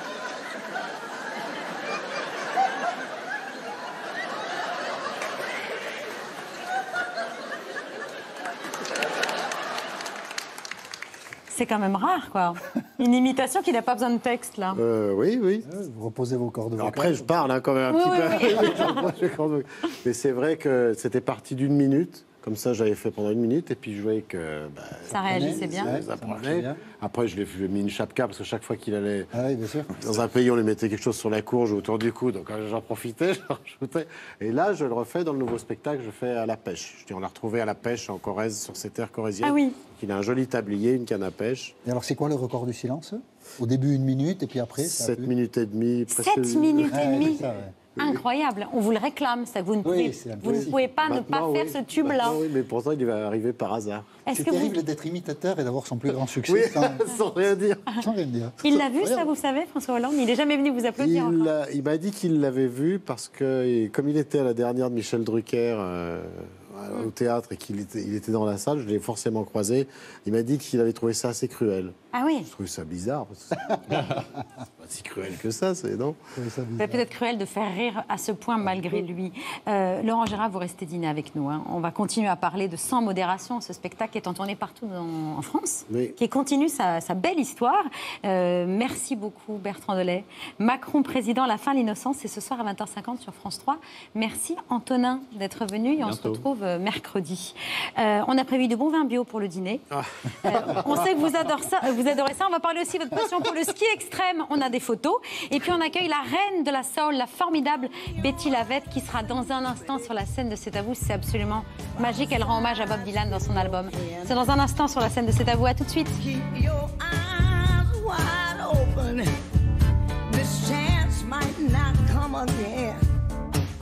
C'est quand même rare, quoi. Une imitation qui n'a pas besoin de texte, là. Euh, oui, oui. Vous reposez vos cordes vocales. après, je parle hein, quand même un Oui, petit oui, peu. Mais c'est vrai que c'était parti d'une minute. Comme ça, j'avais fait pendant une minute et puis je voyais que bah, Ça réagissait bien. Ça ça. Après, je lui ai mis une chapka parce que chaque fois qu'il allait Ah oui, bien sûr. dans un pays, on lui mettait quelque chose sur la courge ou autour du cou, donc euh, j'en profitais, j'en rajoutais. Et là, je le refais dans le nouveau spectacle, je fais à la pêche. Je dis, on l'a retrouvé à la pêche en Corrèze, sur ces terres corréziennes. Ah oui. Il a un joli tablier, une canne à pêche. Et alors, c'est quoi le record du silence? Au début, une minute, et puis après, ça a 7 pu- minutes et demie, presque. 7 minutes et demie. ouais. Incroyable. On vous le réclame, ça. Vous ne pouvez, un vous ne pouvez pas ne pas faire oui. ce tube-là. Oui, mais pourtant, il va arriver par hasard. Est-ce C'est que vous... terrible d'être imitateur et d'avoir son plus grand succès Oui, sans, sans rien dire. sans rien dire. Il l'a vu, ça, vous savez, François Hollande? Il n'est jamais venu vous applaudir Il, m'a dit qu'il l'avait vu parce que, comme il était à la dernière de Michel Drucker euh, au théâtre et qu'il était, il était dans la salle, je l'ai forcément croisé. Il m'a dit qu'il avait trouvé ça assez cruel. Ah oui Je trouve ça bizarre. parce que C'est pas si cruel que ça, c'est non? C'est peut-être cruel de faire rire à ce point malgré lui. Euh, Laurent Gérard, vous restez dîner avec nous. hein. On va continuer à parler de Sans modération, ce spectacle qui est en tournée partout dans- en France, Oui. qui continue sa, sa belle histoire. Euh, merci beaucoup Bertrand Delay. Macron président, la fin de l'innocence, c'est ce soir à 20h50 sur France 3. Merci Antonin d'être venu et on se retrouve euh, mercredi. Euh, on a prévu du bon vin bio pour le dîner. Ah. Euh, on sait que vous adorez, ça, vous adorez ça. On va parler aussi de votre passion pour le ski extrême. On a des photos. Et puis on accueille la reine de la soul, la formidable Betty Lavette, qui sera dans un instant sur la scène de C'est à vous. C'est absolument magique. Elle rend hommage à Bob Dylan dans son album. C'est dans un instant sur la scène de C'est à vous. À tout de suite. Keep your eyes wide open. This chance might not come again.